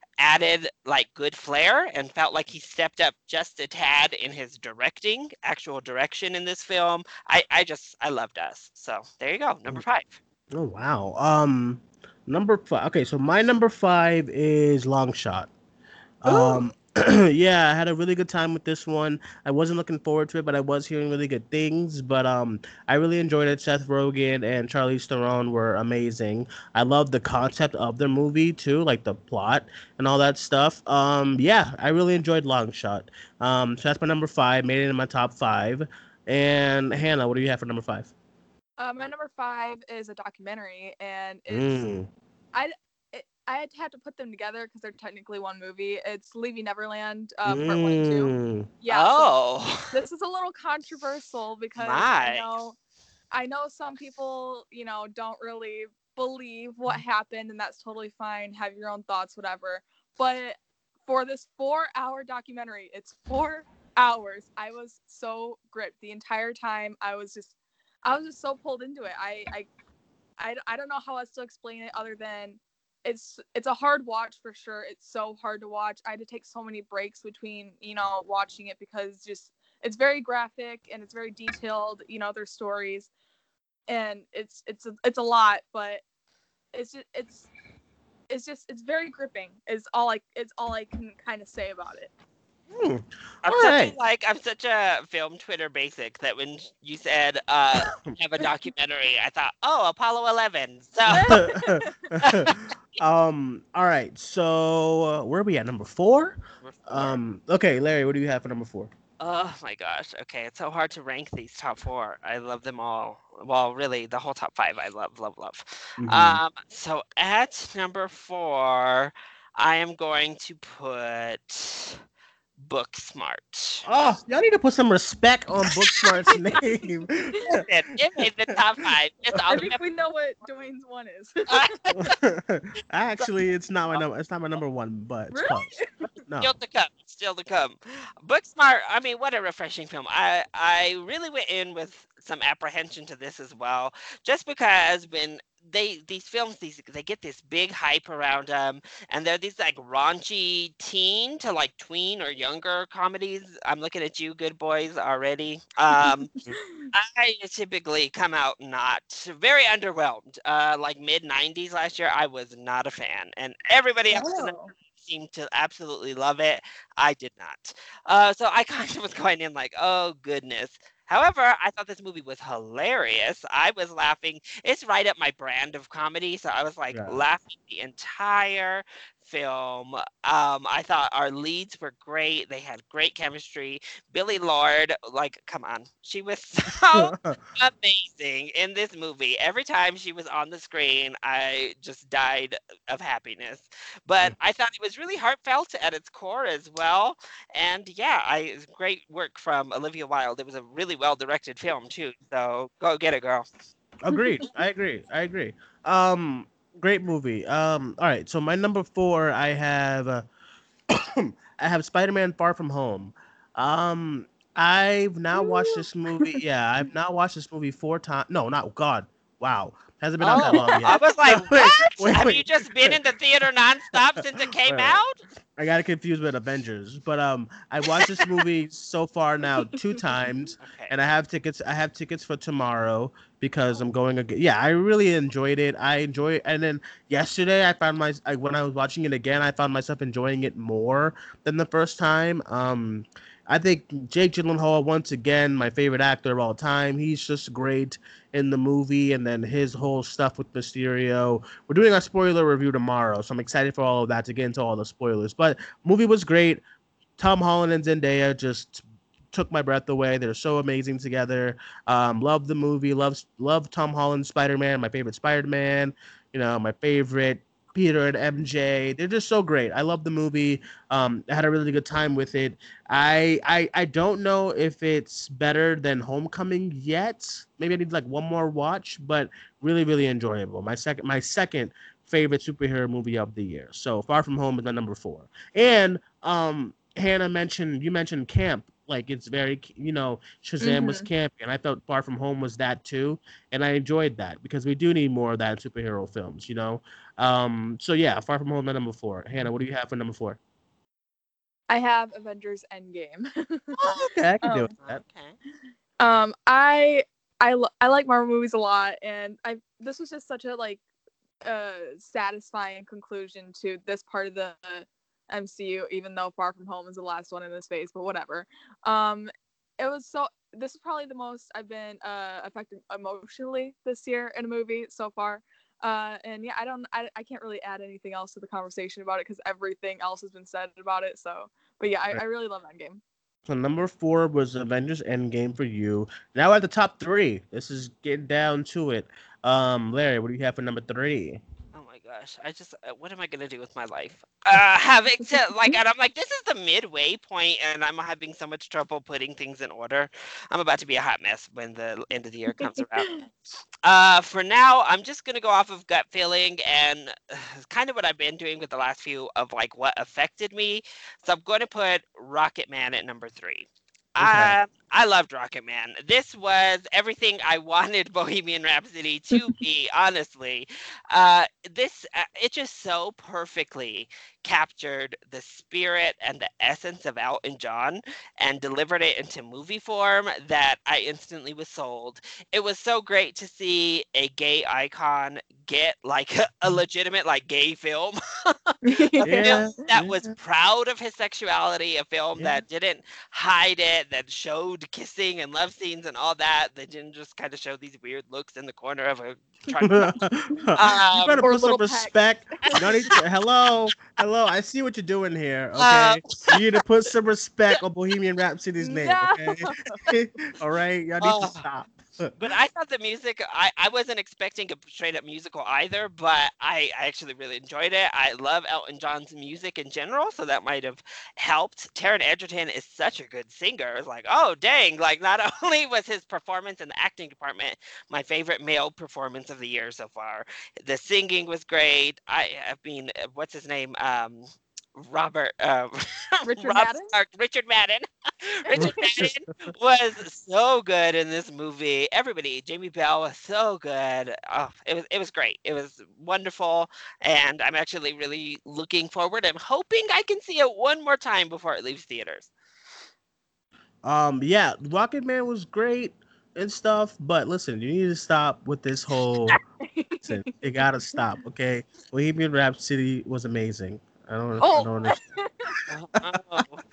added like good flair and felt like he stepped up just a tad in his directing actual direction in this film i i just i loved us so there you go number five Oh wow. Um, number five. Okay, so my number five is Long Shot. Um, yeah, I had a really good time with this one. I wasn't looking forward to it, but I was hearing really good things. But um, I really enjoyed it. Seth Rogen and Charlize Theron were amazing. I love the concept of the movie too, like the plot and all that stuff. Um, yeah, I really enjoyed Long Shot. Um, so that's my number five. Made it in my top five. And Hannah, what do you have for number five? Uh, my number five is a documentary, and it's Mm. it, I had to have to put them together because they're technically one movie. It's Leaving Neverland, uh, part one and two. Mm. Yeah. so oh this is a little controversial because My. I know, I know some people, you know, don't really believe what happened, and that's totally fine. Have your own thoughts, whatever. But for this four-hour documentary, it's four hours. I was so gripped the entire time. I was just, I was just so pulled into it. I, I, I, I don't know how else to explain it other than it's it's a hard watch for sure. It's so hard to watch. I had to take so many breaks between, you know, watching it because just it's very graphic and it's very detailed. You know their stories, and it's it's a, it's a lot, but it's just it's it's just it's very gripping. Is all I it's all I can kind of say about it. Hmm. I'm All such right. a, like I'm such a film Twitter basic that when you said uh have a documentary, I thought, oh, Apollo 11. So um. All right. So uh, where are we at? Number four. we're four. Um. Okay, Larry. What do you have for number four? Oh my gosh. Okay, it's so hard to rank these top four. I love them all. Well, really, the whole top five I love, love, love. Mhm. Um, so at number four, I am going to put Booksmart. oh, ah, y'all need to put some respect on Booksmart's name. It, it made the top five. It's I think we know what Duane's one is. Actually, it's not my number. It's not my number one, but it's Really? close. No. Still to come. Still to come. Booksmart. I mean, what a refreshing film. I I really went in with some apprehension to this as well, just because when they these films these they get this big hype around them, and they're these like raunchy teen to like tween or younger comedies. I'm looking at you, good boys, already. Um, I typically come out not very underwhelmed. Uh, like mid '90s last year, I was not a fan, and everybody else Oh. seemed to absolutely love it. I did not. Uh, so I kind of was going in like, oh goodness. However, I thought this movie was hilarious. I was laughing. It's right up my brand of comedy. So I was like Yeah. laughing the entire film. Um, I thought our leads were great. They had great chemistry. Billie Lourd, like, come on. She was so amazing in this movie. Every time she was on the screen, I just died of happiness. But I thought it was really heartfelt at its core as well. And yeah, I great work from Olivia Wilde. It was a really well directed film too. So go get it, girl. Agreed. I agree. I agree. Um, great movie. Um, all right. So my number four, I have, uh, I have Spider-Man: Far From Home. Um, I've now watched this movie. Yeah, I've now watched this movie four times. No, not God. Wow, hasn't been out that Oh, long I was like, Wait, what? wait, Have wait. you just been in the theater nonstop since it came out? I got it confused with Avengers, but um, I watched this movie so far now two times. Okay. and I have tickets. I have tickets for tomorrow because I'm going again. Yeah, I really enjoyed it. I enjoy it. And then yesterday, I found my I, when I was watching it again, I found myself enjoying it more than the first time. Um, I think Jake Gyllenhaal once again, my favorite actor of all time. He's just great in the movie, and then his whole stuff with Mysterio. We're doing our spoiler review tomorrow, so I'm excited for all of that to get into all the spoilers. But movie was great. Tom Holland and Zendaya just took my breath away. They're so amazing together. Um, love the movie. Love love Tom Holland Spider Man. My favorite Spider Man. You know, my favorite Peter and MJ. They're just so great. I love the movie. Um, I had a really good time with it. I I I don't know if it's better than Homecoming yet. Maybe I need like one more watch, but really really enjoyable. My second my second favorite superhero movie of the year. So Far From Home is my number four. And um, Hannah mentioned you mentioned camp. Like it's very you know Shazam was campy, and I felt Far From Home was that too, and I enjoyed that because we do need more of that in superhero films. You know. Um, so yeah, Far From Home, my number four. Hannah, what do you have for number four? I have Avengers Endgame. Okay, I can deal Um, with that. Okay. um, I I lo- I like Marvel movies a lot, and I this was just such a like uh satisfying conclusion to this part of the MCU, even though Far From Home is the last one in this phase, but whatever. Um, it was so. This is probably the most I've been uh affected emotionally this year in a movie so far. Uh, and yeah, I don't, I, I can't really add anything else to the conversation about it because everything else has been said about it. So, but yeah, I, I really love Endgame. So number four was Avengers Endgame for you. Now at the top three. This is getting down to it. Um, Larry, what do you have for number three? Gosh, I just uh, what am I gonna do with my life? Uh, having to like, and I'm like, this is the midway point, and I'm having so much trouble putting things in order. I'm about to be a hot mess when the end of the year comes around. Uh, for now, I'm just gonna go off of gut feeling and uh, kind of what I've been doing with the last few of like what affected me. So I'm going to put Rocketman at number three. Um, I loved Rocketman. This was everything I wanted Bohemian Rhapsody to be. honestly, uh, this uh, it just so perfectly captured the spirit and the essence of Elton John and delivered it into movie form that I instantly was sold. It was so great to see a gay icon get like a, a legitimate like gay film. Yeah, film that was proud of his sexuality, a film Yeah. that didn't hide it, that showed kissing and love scenes and all that. They didn't just kind of show these weird looks in the corner of a truck. you Um, better put some respect. No need to- hello, hello. I see what you're doing here. Okay, Uh, you need to put some respect on Bohemian Rhapsody's name. No. Okay, all right. Y'all need Uh, to stop. But I thought the music, I, I wasn't expecting a straight up musical either, but I, I actually really enjoyed it. I love Elton John's music in general, so that might have helped. Taron Egerton is such a good singer. It's like, oh, dang. Like, not only was his performance in the acting department my favorite male performance of the year so far, the singing was great. I, I mean, uh, what's his name? Um, Robert uh, Richard Rob Madden? Stark- Richard Madden. Richard Madden was so good in this movie. Everybody, Jamie Bell was so good. Oh, it was it was great. It was wonderful, and I'm actually really looking forward. I'm hoping I can see it one more time before it leaves theaters. Um, yeah, Rocketman was great and stuff, but listen, you need to stop with this whole. listen, you gotta stop, okay? Bohemian Rhapsody was amazing. I don't. I Oh. don't understand.